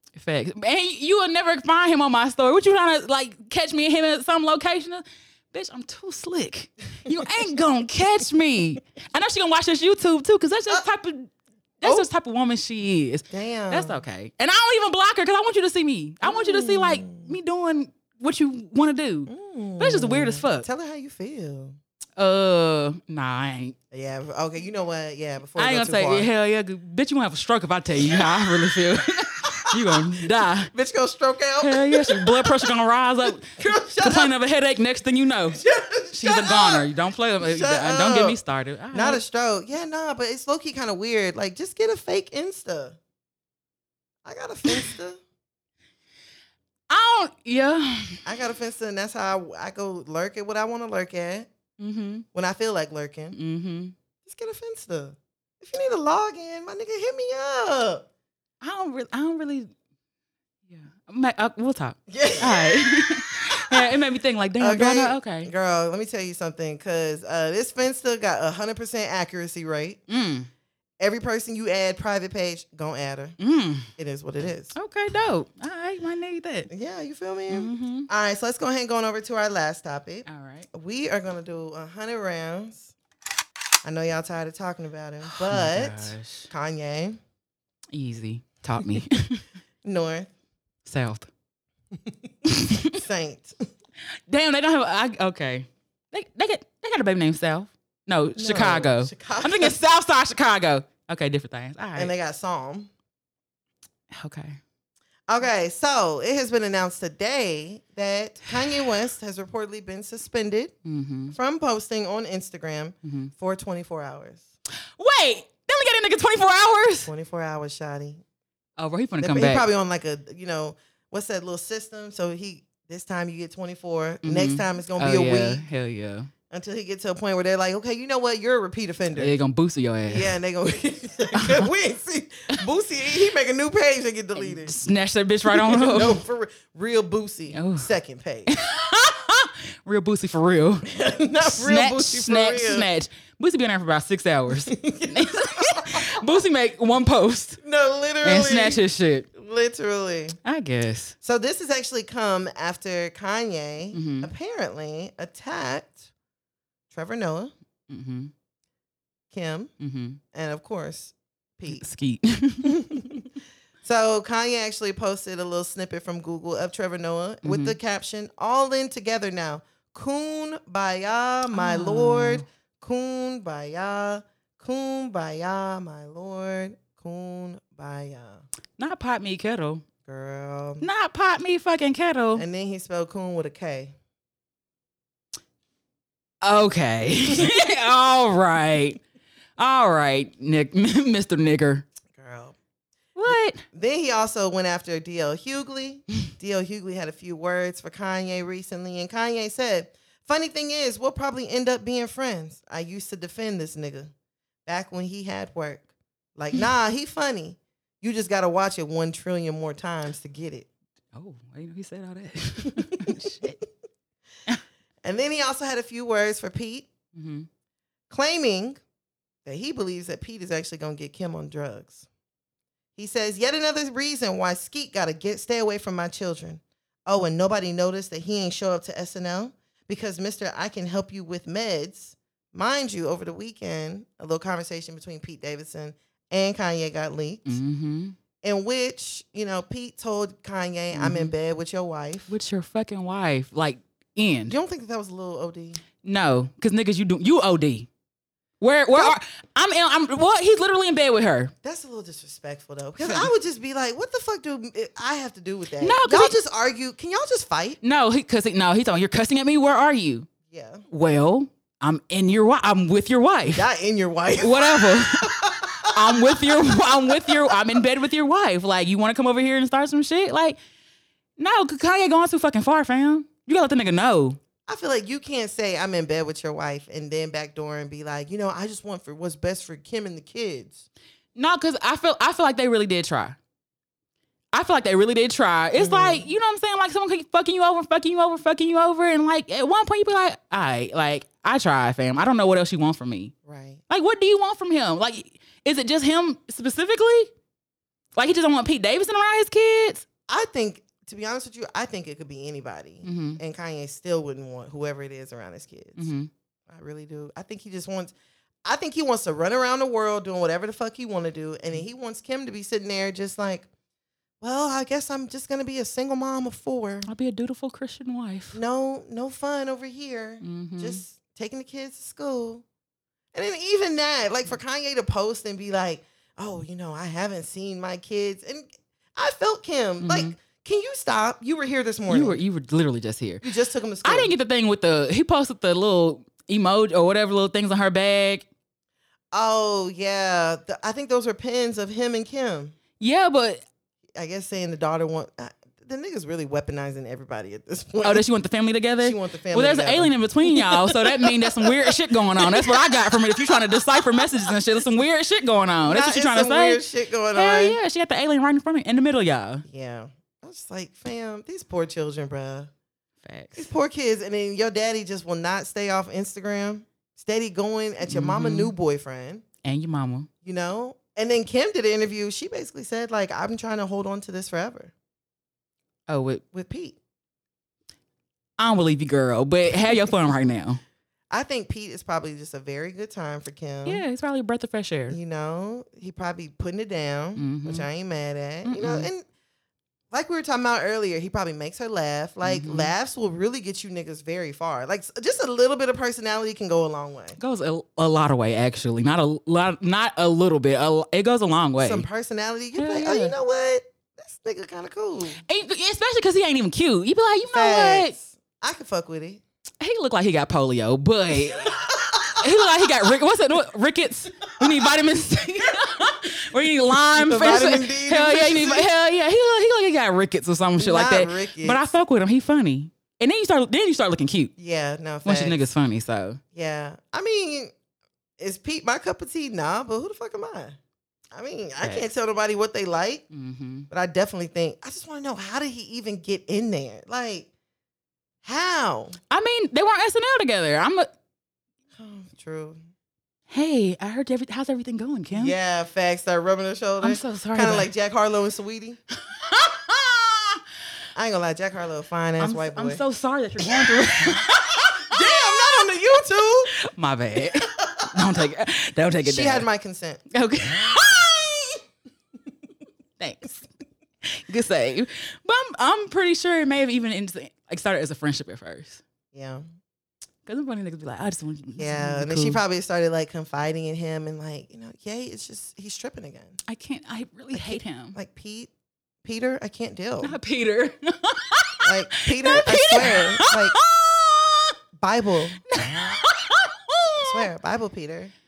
Facts. And you will never find him on my story. What you trying to like catch me and him at some location? Bitch, I'm too slick. You ain't gonna catch me. I know she gonna watch this YouTube too, cause that's just the type of that's Uh, Oh. Uh. just the type of woman she is. Damn, That's okay. And I don't even block her because I want you to see me. I want you to see like me doing what you want to do. Mm. That's just weird as fuck. Tell her how you feel. Uh, nah, I ain't. Yeah. Okay. You know what? Yeah. Before I I ain't go gonna too say far. hell yeah. good- Bitch, you gonna have a stroke if I tell you how I really feel. you gonna die. Bitch, gonna stroke out. Hell yes, your blood pressure gonna rise up. Girl, shut Complain of a headache. Next thing you know, she's a goner. You don't play. with- Shut don't get me up. started. All Not a right. stroke. Yeah, nah, but it's low key kind of weird. Like, just get a fake Insta. I got a Finsta. I don't. Yeah. I got a Finsta, and that's how I, I go lurk at what I want to lurk at Mm-hmm. when I feel like lurking. Mm-hmm. Just get a Finsta. If you need a login, my nigga, hit me up. I don't. Re- I don't really. Yeah. I'm like, uh, we'll talk. Yeah. All right. yeah, it made me think. Like, damn. do I know? Okay. Okay. Girl, let me tell you something, cause uh, this Finsta got a hundred percent accuracy rate. Mm. Every person you add private page, gonna add her. Mm. It is what it is. Okay. Dope. All right. Might need that. Yeah, you feel me? Mm-hmm. All right, so let's go ahead and go on over to our last topic. All right. We are gonna do a hundred rounds. I know y'all tired of talking about him, Oh my but gosh. Kanye easy. Taught me. North South. Saint. Damn. They don't have. A, I, okay. They they got they got a baby named South. No, No, Chicago. Chicago. I'm thinking Southside Chicago. Okay, different things. All right. and they got Psalm. okay. Okay, so it has been announced today that Kanye West has reportedly been suspended Mm-hmm. from posting on Instagram Mm-hmm. for 24 hours. Wait, only got that nigga 24 hours. 24 hours, Shotty. Oh, bro, he finna They- come he back. probably on like a you know what's that little system? So he this time you get 24. Next Mhm. time it's gonna oh, be a yeah. week Hell yeah. until he gets to a point where they're like, okay, you know what? You're a repeat offender. They gonna boost your ass. Yeah, and they go. we ain't see Boosie. He make a new page and get deleted. Snatch that bitch right on up. no, for re- real Boosie. Oh. Second page. real Boosie for real. Not real snatch, Boosie for snatch, real. snatch. Boosie been there for about six hours. Boosie make one post No, literally. and snatch his shit. Literally. I guess. So this has actually come after Kanye Mhm. apparently attacked Trevor Noah, Mm-hmm. Kim, Mm-hmm. and of course Pete. Skeet. so Kanye actually posted a little snippet from Google of Trevor Noah with Mhm. the caption, "All in together now, kumbaya, Ah. my lord, kumbaya, kumbaya, my lord, kumbaya, Not pot me kettle. girl." Not pot me fucking kettle. And then he spelled coon with a K. Okay. All right. All right, Nick, Mr. Nigger. Girl. What? Then he also went after DL Hughley. DL Hughley had a few words for Kanye recently, and Kanye said, Funny thing is, we'll probably end up being friends. I used to defend this nigga back when he had work. Like, nah, he funny. You just gotta watch it one trillion more times to get it. Oh, I didn't know he said all that. Shit. And then he also had a few words for Pete, Mm-hmm. claiming that he believes that Pete is actually gonna get Kim on drugs. He says, yet another reason why Skeet gotta get stay away from my children. Oh, and nobody noticed that he ain't show up to SNL because Mr. I can help you with meds. Mind you, over the weekend, a little conversation between Pete Davidson and Kanye got leaked, Mm-hmm. in which, you know, Pete told Kanye, I'm in Mhm. bed with your wife. With your fucking wife. Like, you end. don't think that, that was a little OD? No, because niggas, you do you OD. Where where are I'm in, I'm what? He's literally in bed with her. That's a little disrespectful though, because I would just be like, "What the fuck do I have to do with that?" No, 'cause y'all he- just argue. Can y'all just fight? No, he cause he, no, he's on. You're cussing at me. Where are you? Yeah, Well, I'm in your wife. I'm with your wife. not in your wife. Whatever. I'm with your. I'm with your. I'm in bed with your wife. Like you want to come over here and start some shit? Like no, 'cause Kanye going too fucking far, fam. You gotta let the nigga know. I feel like you can't say I'm in bed with your wife and then backdoor and be like, you know, I just want for what's best for Kim and the kids. No, because I feel I feel like they really did try. I feel like they really did try. It's Mhm. like you know what I'm saying. Like someone keep fucking you over, fucking you over, fucking you over, and like at one point you be like, "All right, like I tried, fam. I don't know what else you want from me. Right. Like what do you want from him? Like is it just him specifically? Like he just don't want Pete Davidson around his kids? I think, to be honest with you, I think it could be anybody, Mm-hmm. and Kanye still wouldn't want whoever it is around his kids. Mm-hmm. I really do. I think he just wants. I think he wants to run around the world doing whatever the fuck he want to do, and Mm-hmm. then he wants Kim to be sitting there just like, well, I guess I'm just gonna be a single mom of four. I'll be a dutiful Christian wife. No, no fun over here. Mm-hmm. Just taking the kids to school, and then even that, like for Kanye to post and be like, oh, you know, I haven't seen my kids, and I felt Kim. Like, can you stop? You were here this morning. Mm-hmm. you were you were literally just here. You just took him to school. I didn't get the thing with the he posted the little emoji or whatever little things on her bag. Oh yeah, The- I think those were pins of him and Kim. Yeah, but I guess saying the daughter want uh, the niggas really weaponizing everybody at this point. Oh, does she want the family together? she want the family. well, there's together. an alien in between y'all, so that means there's some weird shit going on. That's what I got from it. If you're trying to decipher messages and shit, there's some weird shit going on. That's Nah, what you're it's trying to some say. Weird shit going Hell on. yeah, she got the alien right in front of in the middle, of y'all. Yeah. I was just like, fam, these poor children, bruh. These Facts. poor kids. And then your daddy just will not stay off Instagram. Steady going at your mama Mhm. new boyfriend, And your mama. you know? And then Kim did an interview. She basically said, like, I'm trying to hold on to this forever Oh, wait, with Pete. I don't believe you, girl, but have your fun right now. I think Pete is probably just a very good time for Kim. Yeah, it's probably a breath of fresh air. You know, he probably putting it down, which Mhm. I ain't mad at. You know, Mm-mm. and like we were talking about earlier, he probably makes her laugh. Like Mhm. laughs will really get you niggas very far. Like s- just a little bit of personality can go a long way. Goes a, a lot of way, actually. Not a lot, not a little bit. A, it goes a long way. Some personality, you Hell like, oh, you yeah. know what? This nigga kind of cool. And- especially because he ain't even cute. You be like, you know Facts. I could fuck with it. what? He look like he got polio, but He look like he got rick. What's it? what- Rickets. We need vitamin C. we need Lyme. The fish- vitamin D hell yeah, he need, deficiency. hell yeah. He look, he look like he got rickets or some shit like that. Not rickets. But I fuck with him. He funny. And then you start then you start looking cute Yeah, no. Facts. once your niggas funny. So Yeah, I mean, is Pete my cup of tea? Nah, but who the fuck am I? I mean, I can't Facts. tell nobody what they like, mm-hmm. but I definitely think I just want to know how did he even get in there? Like, how? I mean they weren't SNL together. I'm a, True. hey. I heard every, how's everything going, Kim? Yeah, facts. Start rubbing her shoulder. I'm so sorry. kind of about- like Jack Harlow and Sweetie. I ain't gonna lie, Jack Harlow, a fine ass I'm, white boy. I'm so sorry that you're going through. damn not on the YouTube. my bad. Don't take it. Don't take it. She down. had my consent. Okay. Thanks. Good save. But I'm, I'm pretty sure it may have even in, like started as a friendship at first. Yeah, Because I'm funny niggas be like, I just want you. yeah. And then she probably started like confiding in him and like, you know, yay, it's just he's tripping again. I can't. I really hate him. Like Pete, Peter, I can't deal. Not Peter. Like Peter, Not I swear, like Bible, I swear, Bible, Peter.